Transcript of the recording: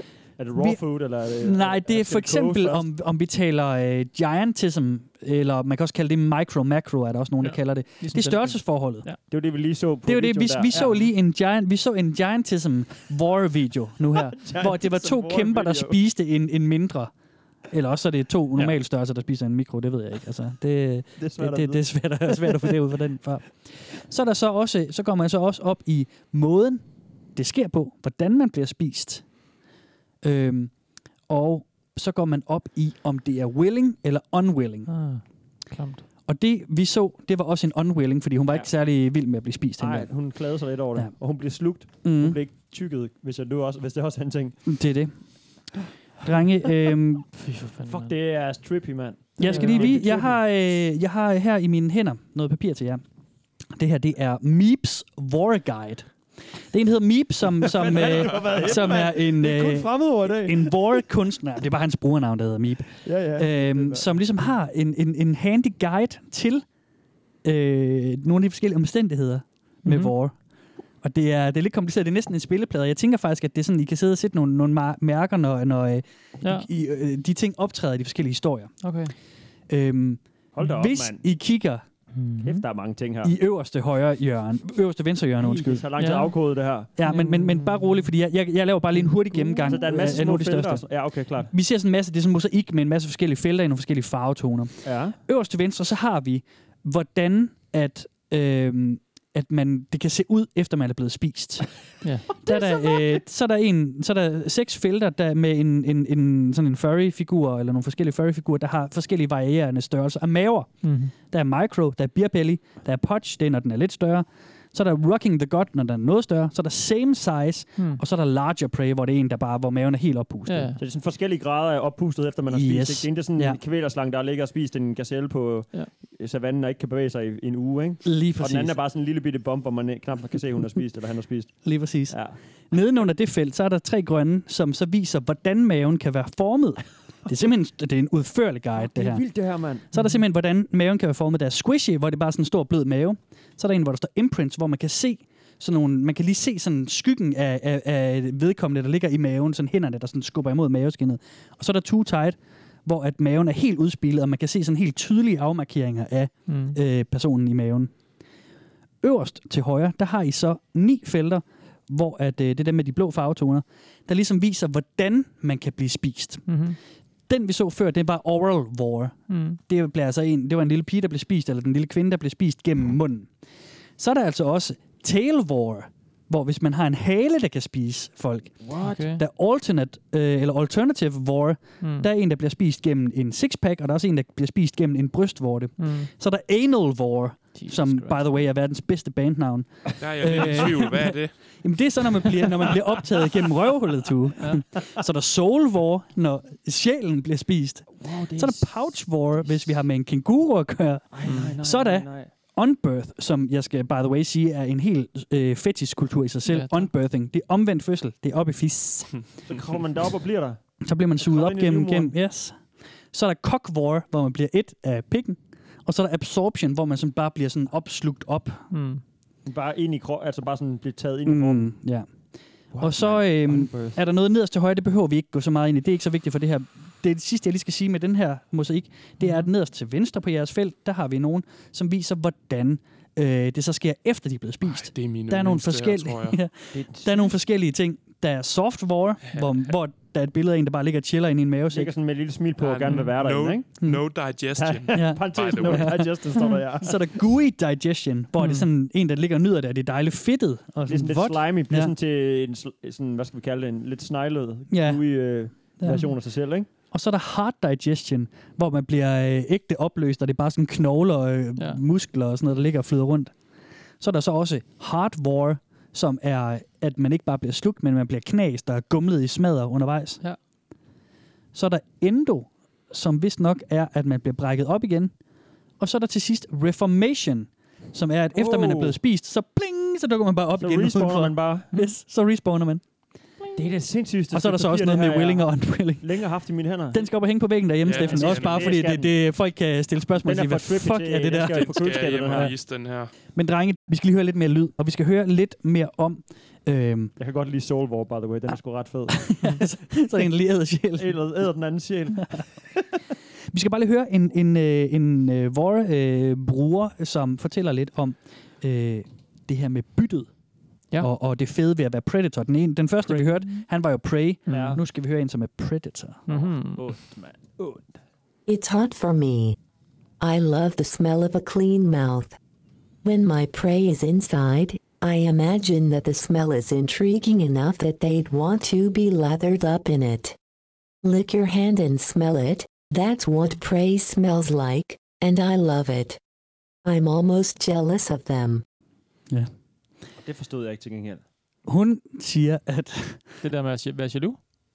Er det raw Vi- food, eller er det, Nej, det er for skal koges eksempel, først? om, om vi taler øh, giantism, eller man kan også kalde det micro-macro, er der også nogen, der Ja. kalder det. Det Ligesom er størrelsesforholdet. Ja. Det var det, vi lige så på Det er jo det, vi, videoen der. vi så lige en giant, vi så en giantism war-video nu her, hvor det var to Giantism kæmper, der war-video. spiste en, en mindre. Eller også er det to Ja. normale størrelser, der spiser en mikro, det ved jeg ikke. Altså, det, Det er svært det, det, at det er vide. svært, at- svært at få det ud fra den fra. Så, er der så, også, så går man så også op i måden, det sker på, hvordan man bliver spist. Øhm, og så går man op i, om det er willing eller unwilling. Ah, klamt. Og det, vi så, det var også en unwilling, fordi hun var Ja. ikke særlig vild med at blive spist. tænker Nej, hun klagede sig lidt over det. Ja. Og hun blev slugt. jeg. Mm, Hun blev ikke tykket, hvis, jeg, det, var også, hvis det også er en ting. det er det. Drenge, øhm, Fy for fanden. Fuck, det er trippy, mand. Jeg skal Ja. lige vide, Virkelig jeg har, øh, jeg har her i mine hænder noget papir til jer. Det her, det er Meeps War Guide. Det er en, der hedder Meep, som, som, øh, som er en, Det er kun øh, fremmedord i dag. en war-kunstner. Det er bare hans brugernavn, der hedder Meep. Ja, ja. Øhm, som ligesom har en, en, en handy guide til øh, nogle af de forskellige omstændigheder med Mhm. mm-hmm. war. Og det er, det er lidt kompliceret. Det er næsten en spilleplade. Jeg tænker faktisk, at det er sådan, I kan sidde og sætte nogle, nogle mar- mærker, når, når øh, Ja, I, øh, de ting optræder i de forskellige historier. okay. Øhm, Hold da op, Hvis mand. I kigger Kæft, der er mange ting her. i øverste højre hjørne, øverste venstre hjørne, Det undskyld. tager lang tid at Ja. afkode det her. Mm. Ja, men, men, men bare rolig, fordi jeg, jeg, jeg laver bare lige en hurtig gennemgang Så der er en masse af små nogle af de felter. og største. sådan- Ja, okay, klart. Vi ser sådan en masse, det er sådan en mosaik med en masse forskellige felter i nogle forskellige farvetoner. Ja. Øverst til venstre, så har vi, hvordan at, øhm, at man, det kan se ud, efter man er blevet spist. Ja. Der er der, øh, så, er der en, så er der seks felter der med en, en, en, sådan en furry-figur, eller nogle forskellige furry-figurer, der har forskellige varierende størrelser af maver. Mm. Der er micro, der er beer belly, der er podge, det er, når den er lidt større. Så er der rocking the god, når den er noget større. Så er der same size, Mm. og så er der larger prey, hvor det er en, der bare, hvor maven er helt oppustet. Ja, ja. Så det er sådan forskellige grader af oppustet, efter man har Yes. spist. Ikke? Det er sådan Ja. en kvælerslang, der ligger og spist en gazelle på Ja. ja. savannen og ikke kan bevæge sig i, i en uge. Ikke? Lige Og præcis. den anden er bare sådan en lille bitte bombe, hvor man ikke- knap kan se, hun har spist, eller han har spist. Lige præcis. Ja. Ja. Nedenunder det felt, så er der tre grønne, som så viser, hvordan maven kan være formet. Det er simpelthen det er en udførlig guide, det her. vildt, det her, mand. Så er der simpelthen, hvordan maven kan være formet. Der er squishy, hvor det bare er sådan en stor blød mave. Så er der en, hvor der står imprints, hvor man kan se sådan nogle, man kan lige se sådan skyggen af, af, af vedkommende, der ligger i maven, sådan hænderne, der sådan skubber imod maveskinnet. Og så er der too tight, hvor at maven er helt udspillet, og man kan se sådan helt tydelige afmarkeringer af Mm. øh, personen i maven. Øverst til højre, der har I så ni felter, hvor at, øh, det der med de blå farvetoner, der ligesom viser, hvordan man kan blive spist. Mm-hmm. Den vi så før, det var oral war. Mm. Det, blev altså en, det var en lille pige, der blev spist, eller den lille kvinde, der blev spist gennem munden. Så er der altså også tail war, hvor hvis man har en hale, der kan spise folk. Okay. Der er alternate, øh, eller alternative war, Mm. der er en, der bliver spist gennem en sixpack, og der er også en, der bliver spist gennem en brystvorte. Mm. Så er der anal war, Jesus som, Christ. by the way, er verdens bedste bandnavn. Der er jeg lidt i Øh. tvivl. Hvad er det? Jamen, det er så, når man bliver, når man bliver optaget gennem røvhullet, Tue. Ja. så er der soul war, når sjælen bliver spist. Wow, det Så er der pouch war, hvis vi har med en kænguru at gøre. Så er der unbirth, som jeg skal, by the way, sige, er en helt øh, fetishkultur i sig selv. Ja, Ja, tak. unbirthing, det er omvendt fødsel. Det er op i fis. Så kommer man derop og bliver der. Så bliver man suget Kom op ind i gennem, livmoderen. gennem, yes. Så er der cock war, hvor man bliver et af pikken. Og så er der absorption, hvor man sådan bare bliver sådan opslugt op. Mm. Bare ind i kroppen, altså bare sådan blive taget ind i kroppen. Mm, ja. Og så øhm, er der noget nederst til højre, det behøver vi ikke gå så meget ind i. Det er ikke så vigtigt for det her. Det, er det sidste, jeg lige skal sige med den her mosaik, Mm. det er, at nederst til venstre på jeres felt, der har vi nogen, som viser, hvordan øh, det så sker, efter de er blevet spist. Det er mine der, er nogle yndlingssteder, forskellige, tror jeg. ja, der er nogle forskellige ting. Der er soft war, hvor, hvor der er et billede af en, der bare ligger og chiller inde i en mavesæk. Ligger sådan med et lille smil på Der er og gerne vil være no, derinde, ikke? No digestion. Mm. Ja. Parenthes, By the no way. digestion, står der, ja. Så er der gooey digestion, hvor Mm. det er sådan en, der ligger og nyder det, og det er dejligt fedtet. Og Lidt, sådan, lidt vådt. slimy, bliver Ja. sådan til en, sl- sådan, hvad skal vi kalde det, en lidt sneglet, Ja. ja. ude øh, Ja. version af sig selv, ikke? Og så er der hard digestion, hvor man bliver øh, ægte opløst, og det er bare sådan knogler og øh, Ja. ja. muskler og sådan noget, der ligger og flyder rundt. Så er der så også hard war, som er, at man ikke bare bliver slugt, men man bliver knast og gumlet i smadder undervejs. Ja. Så er der endo, som vist nok er, at man bliver brækket op igen. Og så er der til sidst reformation, som er, at efter man er Wow. blevet spist, så bling, så dukker man bare op Oh. Så igen. respawner udenfor. man bare. Yes, så respawner man. Det er det sindssygeste. Og så er der så stykke også papir, noget det med her, willing jeg og unwilling. Længe har haft i mine hænder. Den skal op og hænge på væggen derhjemme, Ja, ja, Steffen. det Også skal bare den. fordi, Det det, skal det, folk kan stille spørgsmål og Den sige, er hvad for trippy fuck til- er det den der? skal- Den skal jeg Køleskabet, hjem den og her. vise den her. Men drenge, vi skal lige høre lidt mere lyd, og vi skal høre lidt mere om... Øhm, Jeg kan godt lide Soul War, by the way. Den er sgu ret fed. så er det en leret sjæl. Æder, æder den anden sjæl. Vi skal bare lige høre en, en, øh, en øh, vor øh, bruger, som fortæller lidt om øh, det her med byttet. Ja. Og, og det fede ved at være Predator. Den, ene, den første, vi hørte, han var jo Prey. Ja. Nu skal vi høre en, som er Predator. Mhm. Mm-hmm. It's hot for me. I love the smell of a clean mouth. When my prey is inside, I imagine that the smell is intriguing enough that they'd want to be lathered up in it. Lick your hand and smell it, that's what prey smells like, and I love it. I'm almost jealous of them. Det forstod jeg ikke til gengæld. Hun siger, at Det der med at være jaloux.